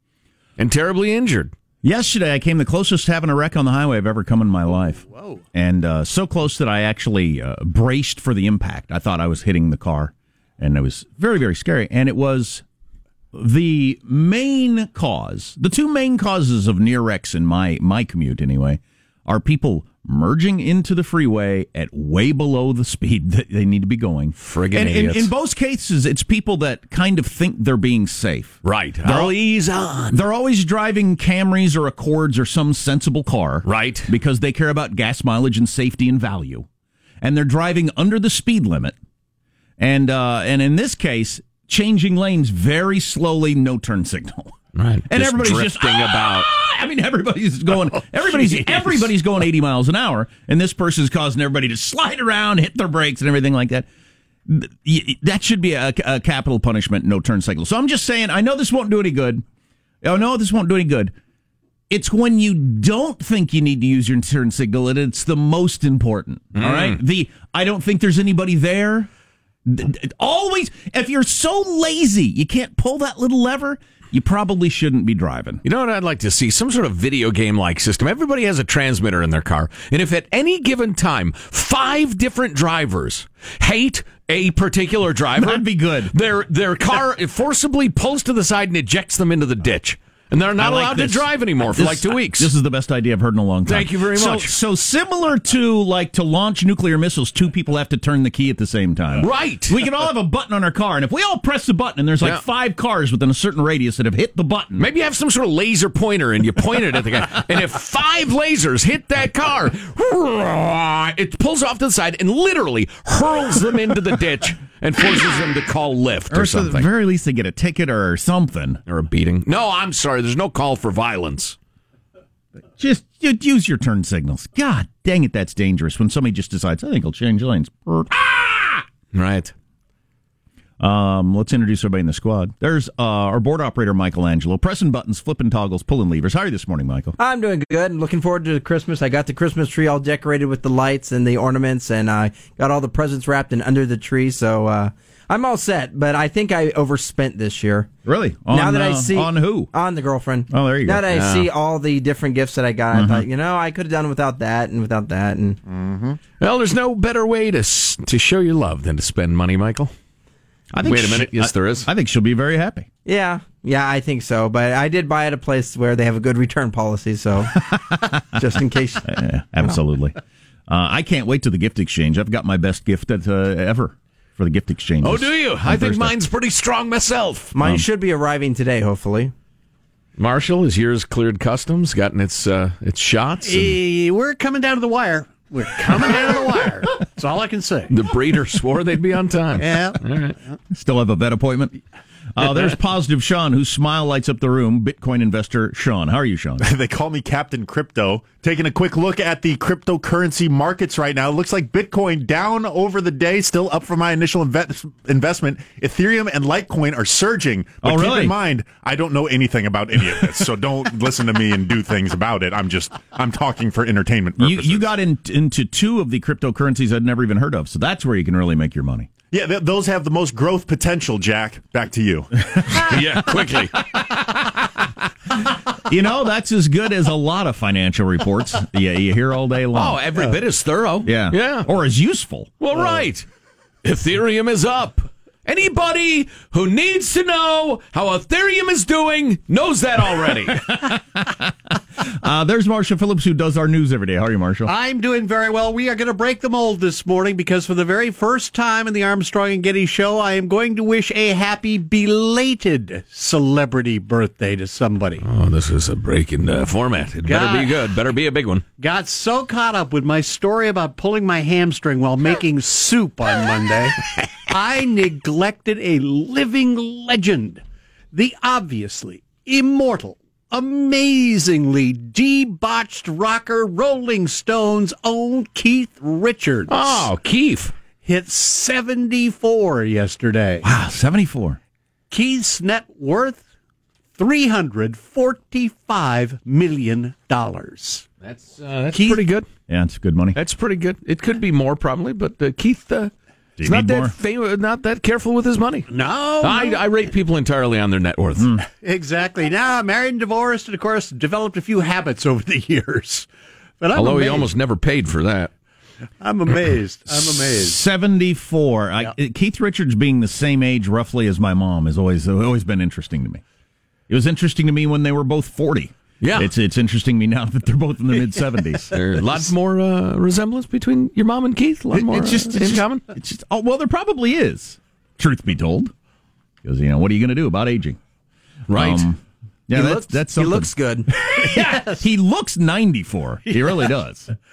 and terribly injured. Yesterday, I came the closest to having a wreck on the highway I've ever come in my life. Whoa. And uh, so close that I actually uh, braced for the impact. I thought I was hitting the car, and it was very, very scary. And it was the main cause, the two main causes of near wrecks in my, my commute anyway, are people merging into the freeway at way below the speed that they need to be going. Friggin' and in, idiots. in both cases, it's people that kind of think they're being safe. Right. They're, I'll ease on. they're always driving Camrys or Accords or some sensible car. Right. Because they care about gas mileage and safety and value. And they're driving under the speed limit. And uh, and in this case, changing lanes very slowly, no turn signal. Right. And Just everybody's just "Ah!" about. I mean, everybody's going. Oh, everybody's jeez. everybody's going 80 miles an hour, and this person's causing everybody to slide around, hit their brakes, and everything like that. That should be a, a capital punishment, no turn signal. So I'm just saying, I know this won't do any good. Oh no, this won't do any good. It's when you don't think you need to use your turn signal, and it's the most important. All Mm. right, the I don't think there's anybody there. Always, if you're so lazy, you can't pull that little lever. You probably shouldn't be driving. You know what I'd like to see? Some sort of video game like system. Everybody has a transmitter in their car. And if at any given time, five different drivers hate a particular driver, That'd be good. Their, their car forcibly pulls to the side and ejects them into the ditch. And they're not like allowed this. to drive anymore for This- like two weeks. This is the best idea I've heard in a long time. Thank you very So- much. So, similar to like to launch nuclear missiles, two people have to turn the key at the same time. Right. We can all have a button on our car, and if we all press the button, and there's like Yeah. five cars within a certain radius that have hit the button. Maybe you have some sort of laser pointer and you point it at the guy. And if five lasers hit that car, it pulls off to the side and literally hurls them into the ditch and forces them to call Lyft or, or at the very least, they get a ticket or something. or a beating. No, I'm sorry. There's no call for violence. Just use your turn signals. God dang it, that's dangerous when somebody just decides, I think I'll change lanes. Ah! Right. Um, let's introduce everybody in the squad. There's uh, our board operator, Michelangelo, pressing buttons, flipping toggles, pulling levers. How are you this morning, Michael? I'm doing good. and Looking forward to Christmas. I got the Christmas tree all decorated with the lights and the ornaments, and I got all the presents wrapped and under the tree. So uh, I'm all set. But I think I overspent this year. Really? now On, that I uh, see on who? on the girlfriend. Oh, there you go. Now that I see all the different gifts that I got, Mhm. I thought, you know, I could have done without that and without that, and Well, there's no better way to to show your love than to spend money, Michael. I think Wait a she- minute. Yes, I- there is. I think she'll be very happy. yeah, yeah, I think so. But I did buy at a place where they have a good return policy, so just in case. Yeah, absolutely. Uh, I can't wait to the gift exchange. I've got my best gift at, uh, ever for the gift exchange. Oh, do you? I think mine's pretty strong myself. Mine Um, should be arriving today, hopefully. Marshall, is yours cleared customs? Gotten its uh, its shots? and Eh, we're coming down to the wire. We're coming down to the wire. That's all I can say. the breeder swore they'd be on time. Yeah. All right. Still have a vet appointment. Uh, there's positive Sean, whose smile lights up the room. Bitcoin investor Sean. How are you, Sean? they call me Captain Crypto. Taking a quick look at the cryptocurrency markets right now. It looks like Bitcoin down over the day, still up from my initial inve- investment. Ethereum and Litecoin are surging. But Oh, keep in mind, I don't know anything about any of this, so don't listen to me and do things about it. I'm just I'm talking for entertainment You, purposes. you got in, into two of the cryptocurrencies I'd never even heard of, so that's where you can really make your money. Yeah, th- those have the most growth potential. Jack, back to you. yeah, quickly. You know, that's as good as a lot of financial reports. Yeah, you hear all day long. Oh, every bit is thorough. yeah, Yeah. or as useful. Well, right. Ethereum is up. Anybody who needs to know how Ethereum is doing knows that already. Uh, there's Marshall Phillips, who does our news every day. How are you, Marshall? I'm doing very well. We are going to break the mold this morning because for the very first time in the Armstrong and Getty show, I am going to wish a happy belated celebrity birthday to somebody. oh, this is a break in uh, format. It better be good. Better be a big one. Got so caught up with my story about pulling my hamstring while making soup on Monday, I neglected a living legend, the obviously immortal, amazingly debauched rocker Rolling Stones' own Keith Richards. Oh, Keith. Hit 74 yesterday. Wow, 74. Keith's net worth $345 million. That's uh, that's Keith- pretty good. Yeah, it's good money. That's pretty good. It could be more probably, but uh, Keith uh, Do you not need that more? fam- not that careful with his money. No. I, I rate people entirely on their net worth. Hmm. Exactly. Now, married and divorced, and of course, developed a few habits over the years. But I'm Although amazed. he almost never paid for that. I'm amazed. I'm amazed. 74. I, uh, Keith Richards being the same age roughly as my mom has always always been interesting to me. It was interesting to me when they were both 40. Yeah. It's it's interesting to me now that they're both in their mid 70s. There's a lot more uh, resemblance between your mom and Keith. A lot more it's just uh, it's in just, common. It's just oh well, there probably is. Truth be told, because you know what are you going to do about aging? Right. Um, yeah, He that's looks- that's he looks good. yes. He looks 94. He really does.